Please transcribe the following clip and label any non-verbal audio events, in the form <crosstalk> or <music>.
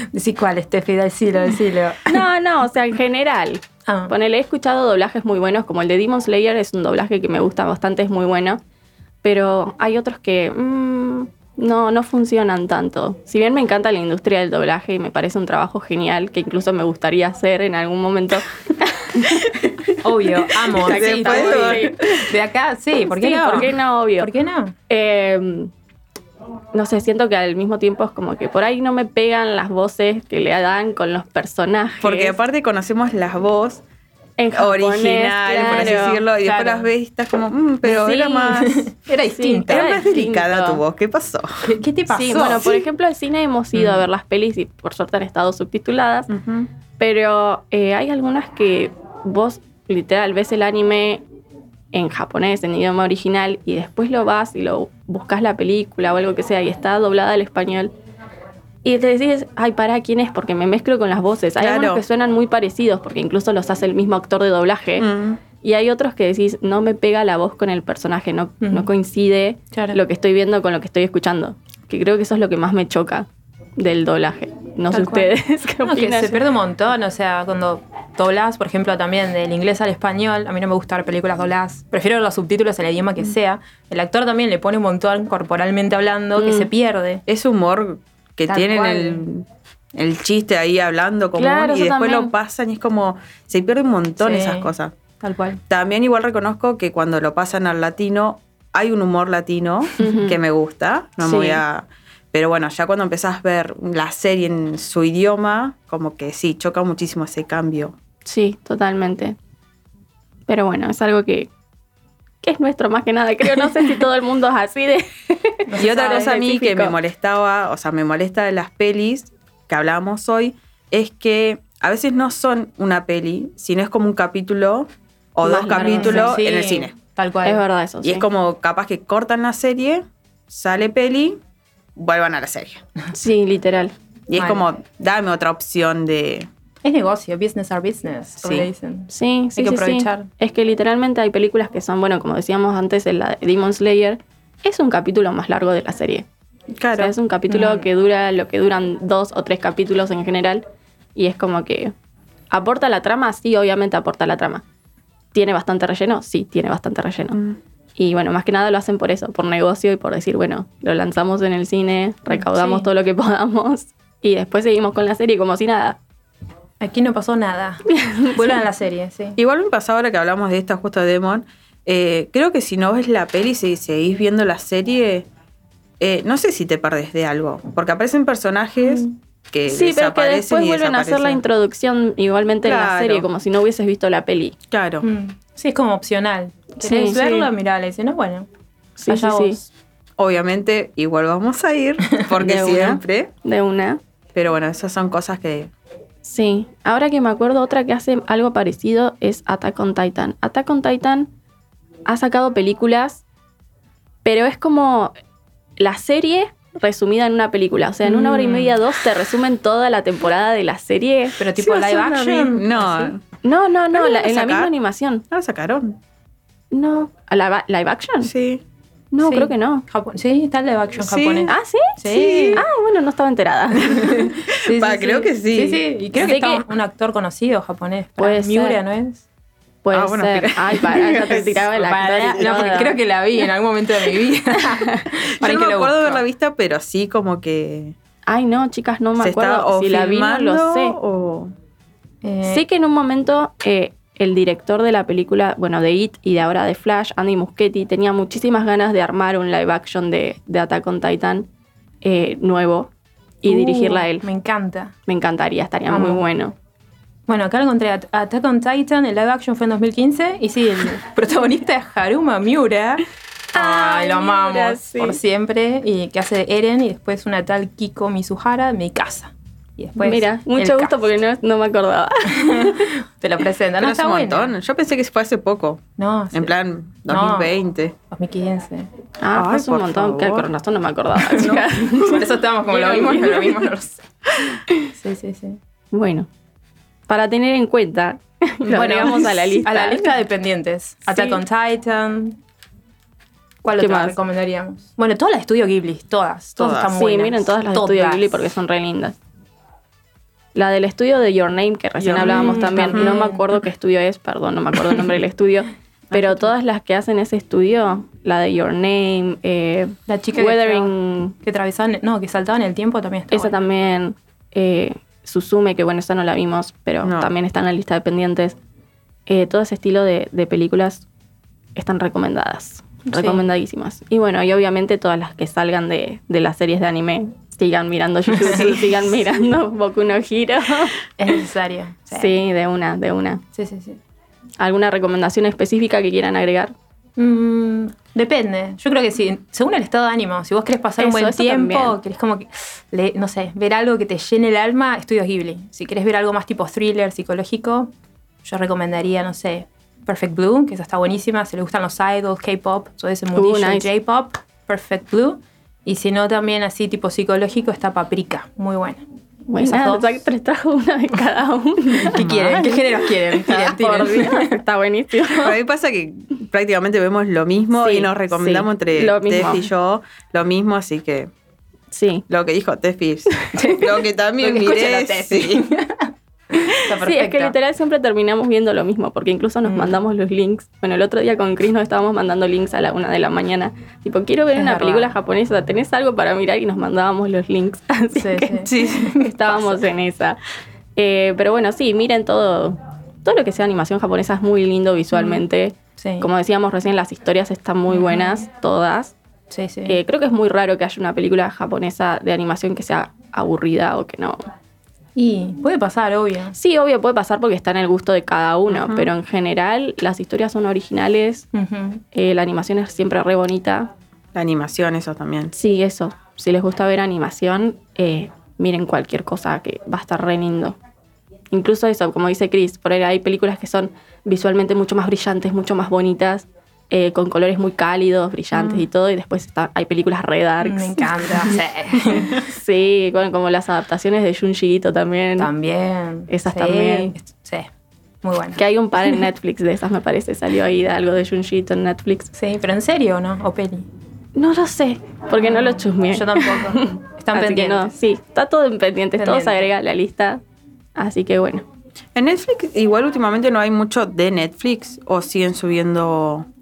Decís cuál, Estefi, decilo, decilo. No, no, o sea, en general. <laughs> Ah, Ponele, he escuchado doblajes muy buenos, como el de Demon Slayer, es un doblaje que me gusta bastante, es muy bueno. Pero hay otros que mm, no, no funcionan tanto. Si bien me encanta la industria del doblaje y me parece un trabajo genial, que incluso me gustaría hacer en algún momento. obvio, amo. Ya que sí, estamos, sí. De acá, <laughs> sí, ¿por qué Sí, no? ¿Por qué no, obvio? ¿Por qué no? Eh, no sé, siento que al mismo tiempo es como que por ahí no me pegan las voces que le dan con los personajes. Porque aparte conocemos las voz en japonés, original, por así claro. decirlo, y después claro. las ves y estás como, "Mm, pero Sí. era más, <laughs> Era Sí. distinta. era Era más delicada distinto. tu voz. <laughs> ¿Qué pasó? ¿Qué, qué te pasó? Sí, bueno, por ejemplo, al cine hemos ido a ver las pelis y por suerte han estado subtituladas, Ujú. pero eh, hay algunas que vos literal ves el anime en japonés, en idioma original, y después lo vas y lo buscas la película o algo que sea y está doblada al español. Y te decís, ay, para, ¿quién es? Porque me mezclo con las voces. Hay Claro. algunos que suenan muy parecidos, porque incluso los hace el mismo actor de doblaje. Mm. Y hay otros que decís, no me pega la voz con el personaje, no, Ujú. no coincide Claro. lo que estoy viendo con lo que estoy escuchando. Que creo que eso es lo que más me choca del doblaje. No sé Tal cual. ustedes <laughs> qué No, que opinan. se pierde un montón, o sea, cuando doblas, por ejemplo, también del inglés al español, a mí no me gusta ver películas dobladas, prefiero ver los subtítulos en el idioma que sea. El actor también le pone un montón corporalmente hablando que Mm. se pierde. Es humor que Tal tienen cual. el, el chiste ahí hablando común Claro, y eso después lo también. pasan y es como, se pierde un montón Sí. esas cosas. Tal cual. También igual reconozco que cuando lo pasan al latino, hay un humor latino Ujú. que me gusta. No Sí. me voy a. Pero bueno, ya cuando empezás a ver la serie en su idioma, como que sí, choca muchísimo ese cambio. Sí, totalmente. Pero bueno, es algo que, que es nuestro más que nada. Creo, no sé si todo el mundo es así <laughs> de... Y otra sabe, cosa a mí que específico. me molestaba, o sea, me molesta de las pelis que hablábamos hoy, es que a veces no son una peli, sino es como un capítulo o Más dos largo, capítulos Sí, en el cine. Tal cual. Es verdad eso, Y sí. es como capaz que cortan la serie, sale peli, vuelvan a la serie. Sí, literal. Y es Mal. como, dame otra opción de... Es negocio, business are business, como Sí. le dicen. Sí, sí, que sí, sí. aprovechar. Es que literalmente hay películas que son, bueno, como decíamos antes, en la de Demon Slayer, es un capítulo más largo de la serie. O sea, es un capítulo Mm. que dura lo que duran dos o tres capítulos en general. Y es como que. ¿Aporta la trama? Sí, obviamente aporta la trama. ¿Tiene bastante relleno? Sí, tiene bastante relleno. Mm. Y bueno, más que nada lo hacen por eso, por negocio y por decir, bueno, lo lanzamos en el cine, recaudamos Sí. todo lo que <laughs> podamos y después seguimos con la serie como si nada. Aquí no pasó nada. Vuelvan a la serie, sí. Igual me pasaba ahora que hablamos de esta justo Demon. eh, creo que si no ves la peli y se- seguís viendo la serie, eh, no sé si te perdés de algo. Porque aparecen personajes que Mm. Sí, pero que Eh, desaparecen después y vuelven a hacer la desaparecen. introducción igualmente en la Claro. serie, como si no hubieses visto la peli. Claro. Mm. Sí, es como opcional. ¿Querés Sí. verlo? Mirá, le dicen, no, bueno. Sí, allá sí, vos. sí. Obviamente, igual vamos a ir, porque <laughs> De una. siempre. De una. Pero bueno, esas son cosas que. Sí, ahora que me acuerdo, otra que hace algo parecido es Attack on Titan. Attack on Titan ha sacado películas, pero es como la serie resumida en una película. O sea, en una hora y Mm. media, dos, te resumen toda la temporada de la serie. Pero tipo Sí, va a live ser una action. bien- No, así. No, no, ¿No no, la la- van a en la sacar? misma animación. no la sacaron. No. ¿A la va- ¿Live action? Sí. No, Sí. creo que no. Japón- Sí, está el live action Sí. japonés. ¿Ah, sí? Sí. Ah, bueno, no estaba enterada. Sí, Va, creo que Sí, sí. sí. Y creo Sé que está que- un actor conocido japonés. Puede Para- Miura, ser. ¿no es? Puede Ah, bueno, ser. pero- Ay, para, ya <laughs> te tiraba el actor. y no, porque todo. creo que la vi en algún momento de mi vida. <laughs> Para Yo que no me lo acuerdo de busco. haberla vista, pero sí como que. Ay, no, chicas, no me se está acuerdo. o Si la vi, no filmando lo sé. o- Eh, Sé que en un momento eh, el director de la película, bueno, de It y de ahora de Flash, Andy Muschietti, tenía muchísimas ganas de armar un live action de, de Attack on Titan eh, nuevo y uh, dirigirla a él. Me encanta. Me encantaría, estaría Amo. muy bueno. Bueno, acá lo encontré. At- Attack <laughs> on Titan, el live action fue en 2015. Y sí, el protagonista es Haruma Miura. Ay, lo amamos ahora sí. por siempre. Y que hace de Eren y después una tal Kiko Mizuhara, mi casa. Y después Mira, Pues, el mucho gusto cast. porque no, no me acordaba. te lo presento. Pero No, hace está un bueno. montón. Yo pensé que fue hace poco. No, sí. En plan, No. 2020. 2015. Ah, Ay, fue hace un por montón. que favor. Con razón no me acordaba. chica. Por eso estábamos como lo vimos, no lo vimos, no lo sé. Sí, sí, sí. Bueno, para tener en cuenta, <laughs> lo agregamos a la lista. <laughs> A la lista de pendientes. Attack on Titan. ¿Cuál ¿Qué otra más? recomendaríamos? Bueno, todas las de estudio Ghibli, todas. Todas, Todas. están Sí, buenas. miren todas las de Todas. estudio Ghibli porque son re lindas. La del estudio de Your Name, que recién Your hablábamos Name, también. No también. me acuerdo qué estudio es, perdón, no me acuerdo el nombre del estudio. <laughs> Pero todas las que hacen ese estudio, la de Your Name, eh, La chica que Weathering, Que atravesaban, no, que saltaban el tiempo también está esa buena. también, eh, Suzume, que bueno, esa no la vimos, pero No. también está en la lista de pendientes. Eh, todo ese estilo de, de películas están recomendadas, Sí. recomendadísimas. Y bueno, y obviamente todas las que salgan de, de las series de anime, sigan mirando <laughs> Jujutsu, sigan mirando Boku no Hero. Es necesaria. Sí. de una, de una. Sí, sí, sí. ¿Alguna recomendación específica que quieran agregar? Mm, depende. Yo creo que sí. Según el estado de ánimo, si vos querés pasar un Eso, buen eso tiempo, también. querés como que, le- no sé, ver algo que te llene el alma, estudios Ghibli. Si querés ver algo más tipo thriller, psicológico, yo recomendaría, no sé, Perfect Blue, que esa está buenísima. Si le gustan los idols, K-pop, todo ese mundillo de nice. J-pop, Perfect Blue. Y si no, también así tipo psicológico, está Paprika, muy buena. Bueno, Esas dos. tra- tra- trajo una de cada <laughs> una. ¿Qué quieren? ¿Qué géneros <laughs> quieren? Tiren, Por tiren. Dios, está <laughs> buenísimo. Pero a mí pasa que prácticamente vemos lo mismo Sí, y nos recomendamos sí, entre lo mismo. Tefi y yo lo mismo, así que Sí. lo que dijo Tefi es lo que también Lo que escucha la miré. Tefi. sí. Está Sí, es que perfecta. Mm. literal siempre terminamos viendo lo mismo, porque incluso nos mandamos los links. Bueno, el otro día con Chris nos estábamos mandando links a la una de la mañana. Tipo, quiero ver Es una verdad. película japonesa, ¿tenés algo para mirar? Y nos mandábamos los <laughs> links. Así Sí, que sí. <laughs> Sí, estábamos en esa. Eh, pero bueno, sí, miren todo. Todo lo que sea animación japonesa es muy lindo visualmente. Mm, Sí. Como decíamos recién, las historias están muy buenas, todas. Sí, sí. Eh, creo que es muy raro que haya una película japonesa de animación que sea aburrida o que no, y puede pasar, obvio. Sí, obvio, puede pasar porque está en el gusto de cada uno, pero en general las historias son originales, Ujú. eh, la animación es siempre re bonita. La animación, eso también. Sí, eso. Si les gusta ver animación, eh, miren cualquier cosa que va a estar re lindo. Incluso eso, como dice Chris, por ahí hay películas que son visualmente mucho más brillantes, mucho más bonitas, eh, con colores muy cálidos, brillantes y todo, y después está- hay películas re darks. Mm. Me <laughs> encanta. sí. <laughs> Sí, bueno, como las adaptaciones de Junji Ito también. <laughs> También. Esas también. Sí. Muy bueno. Que hay un par en Netflix de esas, me parece. Salió ahí de algo de Junji Ito en Netflix. Sí, pero en serio, ¿no? O peli. No lo sé, porque no lo chusmeé. <laughs> Yo tampoco. Están Así que pendientes. no, sí, está todo en pendientes. Todo se Pendiente. agrega a la lista. Así que bueno. En Netflix, igual últimamente no hay mucho de Netflix o siguen subiendo.